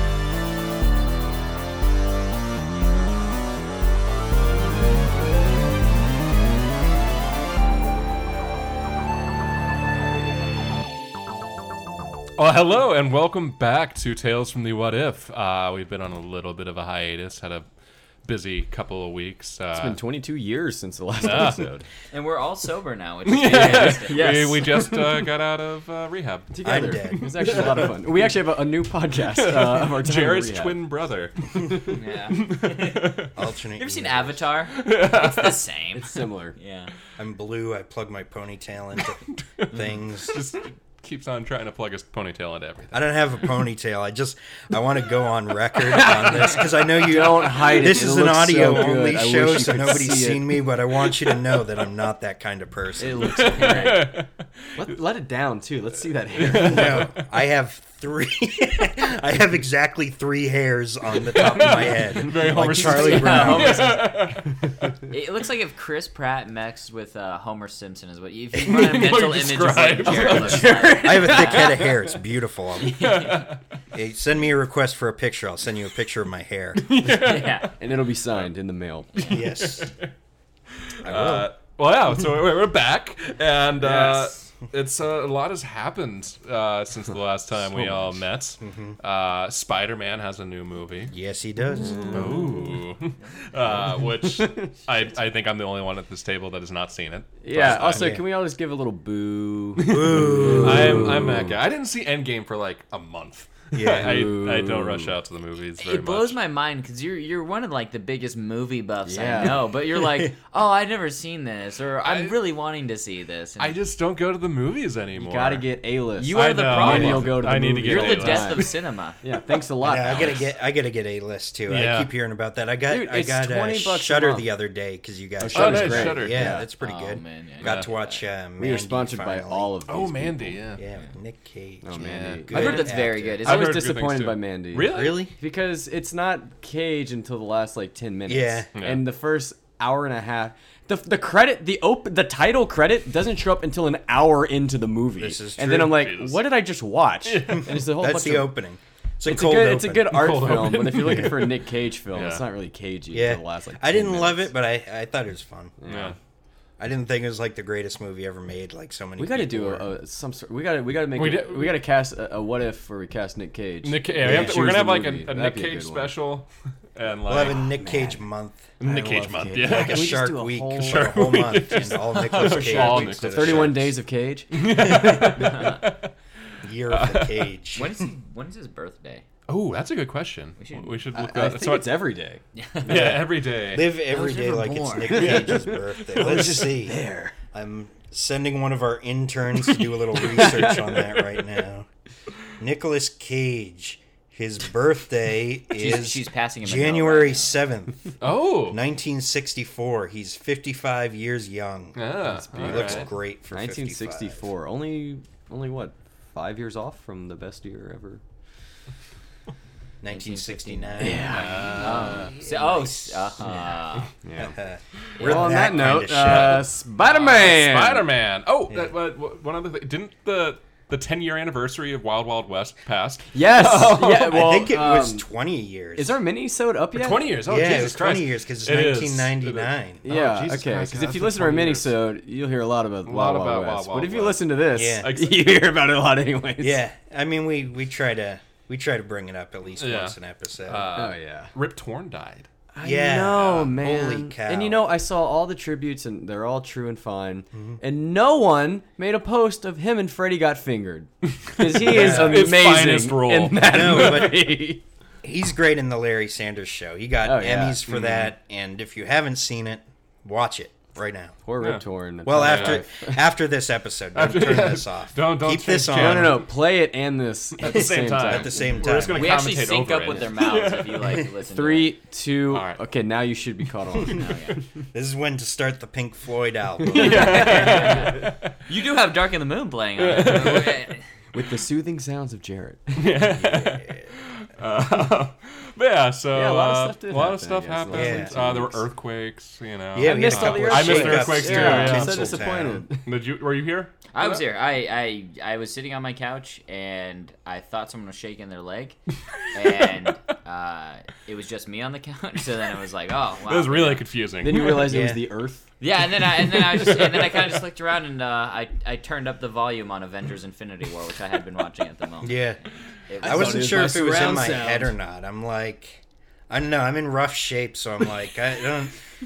Well, hello and welcome back to Tales from the What If. Uh, we've been on a little bit of a hiatus, had a busy couple of weeks. Uh, It's been 22 years since the last Yeah. episode. And we're all sober now, which is yeah. Yes. we, we just uh, got out of uh, rehab. Together. I'm dead. It was actually a lot of fun. We actually have a, a new podcast uh, of our time in Jared's rehab. twin brother. yeah. You Alternate. ever universe. seen Avatar? It's the same. Similar. yeah. I'm blue. I plug my ponytail into things. Just keeps on trying to plug his ponytail into everything. I don't have a ponytail. I just I want to go on record on this because I know you Don't hide it. This is an It looks so audio good. only I show, wish you so could nobody's see it. seen me. But I want you to know that I'm not that kind of person. It looks great. let, let it down, too. Let's see that hair. No, I have three. I have exactly three hairs on the top of my head, Very Homer like Charlie Simpson. Brown. It looks like if Chris Pratt mixed with uh, Homer Simpson is what if you want a mental What you image of what described. Jared looks like. I have a thick head of hair. It's beautiful. I'm- Hey, send me a request for a picture. I'll send you a picture of my hair. Yeah. and it'll be signed in the mail. Yes. I will. Oh. Uh, well, yeah, so we're, we're back, and uh, Yes. it's uh, a lot has happened uh, since the last time we all met. Mm-hmm. Uh, Spider Man has a new movie. yes, he does. Mm. Ooh. Uh, which I, I think I'm the only one at this table that has not seen it. Yeah. But Also, Yeah. can we all just give a little boo? Ooh. I, I'm, I'm that guy. I didn't see Endgame for like a month. Yeah. I, I don't rush out to the movies very It blows much. my mind because you're you're one of like the biggest movie buffs Yeah. I know, but you're like, oh, I've never seen this, or I'm I- really wanting to see this. And I just don't go to the movies anymore. Gotta get A list. You are the problem. You'll go to the I need to movies. get you're the A-list. death of cinema. Yeah, thanks a lot. Yeah, I Alex. gotta get I gotta get a list too. Yeah. I keep hearing about that. I got Dude, I it's got uh, 20 bucks a Shutter month. the other day because you guys. Oh, Shudder's nice, great. Shudder. Yeah, that's pretty Oh, good. man, yeah, Got yeah. to watch. Uh, We are Mandy sponsored by finally. all of these. Oh, people. Mandy, yeah. Yeah, with Nick Cage. Oh, Yeah. Mandy. Good I've heard that's actor. very good. It's I I've was heard good things, disappointed too. by Mandy. Really? Really? Because it's not Cage until the last like ten minutes. Yeah. Yeah. And the first hour and a half, the the credit, the op- the title credit doesn't show up until an hour into the movie. This is And then true. I'm like, Jesus. what did I just watch? And it's the whole. That's bunch the of- opening. It's a It's a cold good. It's a open. good art Cold film, open. but if you're looking for a Nick Cage film, Yeah. it's not really cagey Yeah, until the last like. I 10 didn't minutes. love it, but I, I thought it was fun. Yeah. I didn't think it was like the greatest movie ever made. Like so many. We gotta people do were- a, a some sort. We gotta we gotta make We we, did- we gotta cast a, a what if where we cast Nick Cage. Nick, yeah, we have to- Choose we're gonna the have like movie. a, a That'd Nick be a good Cage one. special, and We'll have like a Nick Cage month. Nick I Cage love month, Cage. yeah. Like a Can we just Shark do a Week whole- for a whole month and all Nicolas Cage. All weeks Nicolas of the Thirty-one Shark. days of Cage. Year of the Cage. When is he, when is his birthday? oh, that's a good question. We should, should- look I up. think so it's every day. yeah, every day. Live every day never like it's born. Nick Cage's birthday. Let's just see. There. I'm sending one of our interns to do a little research on that right now. Nicholas Cage. His birthday She's, is she's passing him. a note January right now. seventh, oh, nineteen sixty four. He's fifty five years young. yeah, He all looks right. great for 1964. 1964. Only, only what? Five years off from the best year ever. 1969. Uh, So- oh, s- uh-huh. Yeah. We're on that, that, note, kind of uh, Spider Man. Spider Man. Oh, that, uh, w- one other thing. Didn't the the ten year anniversary of Wild Wild West pass? Yes. Oh, yeah. Well, I think it was um, 20 years. is our mini sode up yet? Twenty years. Oh, yeah, Jesus it's Christ. 20 years because it's It is. 1999. Yeah. Oh, Jesus Christ, okay. Because yeah, if that's you been listen to our 20 mini years. sode, you'll hear a lot about lot Wild Wild about Wild West. Wild but if you West. listen to this, Yeah. Ex- you hear about it a lot anyways. Yeah, I mean we we try to we try to bring it up at least Yeah. Uh, once an episode. Oh yeah. Rip Torn died. I Yeah. know, Holy man. cow. And you know, I saw all the tributes, and they're all true and fine. And no one made a post of him and Freddie got fingered because he is Yeah. His finest amazing role. in that No, but- movie. He's great in the Larry Sanders Show. He got Oh, yeah. Emmys for that, and if you haven't seen it, watch it right now. Poor Yeah. Rip Torn. Well, Yeah. after after this episode, don't turn this off. Don't- don't keep this change on. channel. No, no, no. Play it and this at, the same time. At the same We're time, just gonna We actually commentate sync over up it. with their mouths if you like to listen. Three, two. All right. Okay, now you should be caught on. To that. Oh, this is when to start the Pink Floyd album. yeah. You do have Dark in the Moon playing on it. with the soothing sounds of Jarrett. Uh, but yeah, so Yeah, a lot of uh, stuff did a lot of happen, stuff I guess, the happened. last two Uh, there were weeks. earthquakes, you know. Yeah, I missed all the Uh, earthquakes. I missed the earthquakes too, yeah. I'm so Tinseltown. disappointed. Did you were you here? I was here. I, I I was sitting on my couch and I thought someone was shaking their leg, and uh, it was just me on the couch. So then I was like, oh wow. It was really confusing. Then you realize it was Yeah. the Earth. yeah, and then I and then I was just, and then I kind of just looked around and uh, I I turned up the volume on Avengers: Infinity War, which I had been watching at the moment. Yeah. It I was- wasn't it was sure my if it was in surround my sound. head or not. I'm like, I don't know. I'm in rough shape, so I'm like, I don't.